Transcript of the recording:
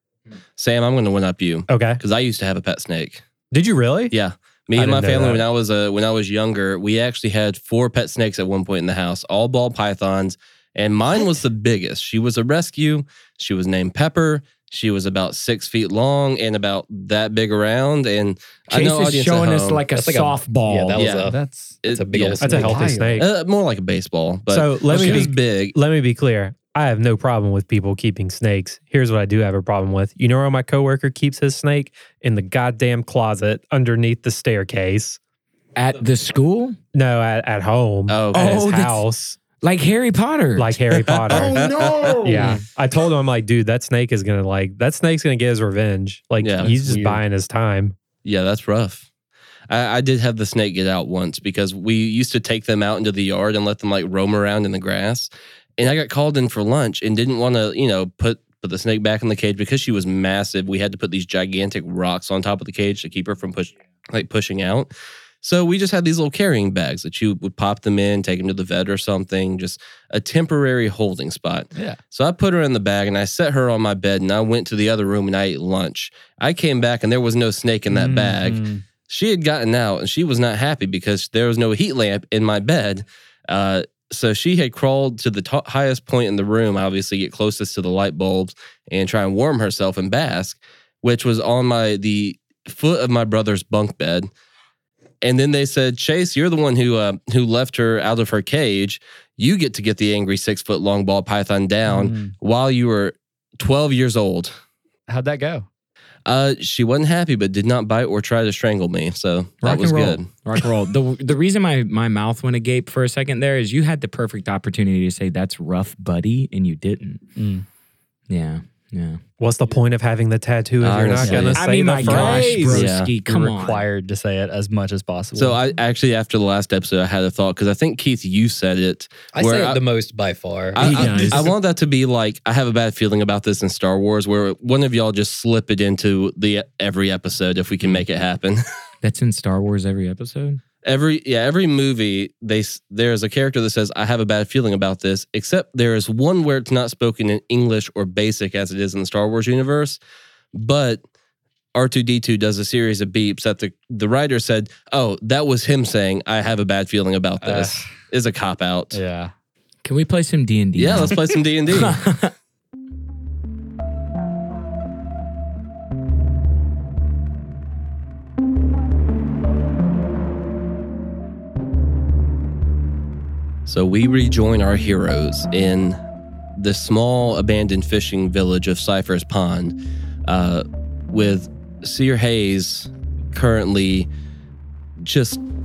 Sam, I'm going to one up you Okay. because I used to have a pet snake. Did you really? Yeah. Me I and my didn't know family that. when I was uh, when I was younger, we actually had four pet snakes at one point in the house, all ball pythons, and mine was the biggest. She was a rescue. She was named Pepper. She was about six feet long and about that big around. And I Case know is audience showing at us home- like a That's like a- softball. Yeah, that was Yeah. a That's that's a big Yeah. old. That's a snake. healthy Wild. snake. uh, more like a baseball, but so let she me was be, big. let me be clear. I have no problem with people keeping snakes. Here's what I do have a problem with. You know where my coworker keeps his snake? In the goddamn closet underneath the staircase. At the school? No, at, at home. Oh, at okay. Oh, his that's- house. Like Harry Potter. Like Harry Potter. Oh no. Yeah, I told him I'm like, dude, that snake is gonna like that snake's gonna get his revenge. Like Yeah, he's that's just weird. buying his time. Yeah, that's rough. I, I did have the snake get out once because we used to take them out into the yard and let them like roam around in the grass. And I got called in for lunch and didn't want to, you know, put put the snake back in the cage because she was massive. We had to put these gigantic rocks on top of the cage to keep her from push like pushing out. So we just had these little carrying bags that you would pop them in, take them to the vet or something, just a temporary holding spot. Yeah. So I put her in the bag and I set her on my bed and I went to the other room and I ate lunch. I came back and there was no snake in that Mm-hmm. bag. Mhm. She had gotten out and she was not happy because there was no heat lamp in my bed. Uh, so she had crawled to the to highest point in the room, obviously get closest to the light bulbs and try and warm herself and bask, which was on my the foot of my brother's bunk bed. And then they said, Chase, you're the one who uh, who left her out of her cage. You get to get the angry six foot long ball python down Mm. while you were 12 years old. How'd that go? Uh, she wasn't happy, but did not bite or try to strangle me. So that Rock was and roll. good. Rock and roll. The the reason my, my mouth went agape for a second there is you had the perfect opportunity to say that's rough, buddy, and you didn't. Mm. Yeah. Yeah. What's the point of having the tattoo if you're not Honestly. gonna I say I mean, the my gosh, phrase? bro. broski, come You're on. required to say it as much as possible. So I actually, after the last episode, I had a thought because I think Keith, you said it. I where say I- it the most by far. I, He I- does. I want that to be like I have a bad feeling about this in Star Wars, where one of y'all just slip it into the every episode if we can make it happen. That's in Star Wars every episode. every yeah, every movie they s- there is a character that says I have a bad feeling about this, except there is one where it's not spoken in English or basic as it is in the Star Wars universe, but. R2D2 does a series of beeps that the, the writer said, Oh, that was him saying, I have a bad feeling about Uh, this, is a cop out. yeah. Can we play some D and D? Yeah, let's play some D and D. So we rejoin our heroes in the small abandoned fishing village of Cypher's Pond, uh, with Seer Hayes currently just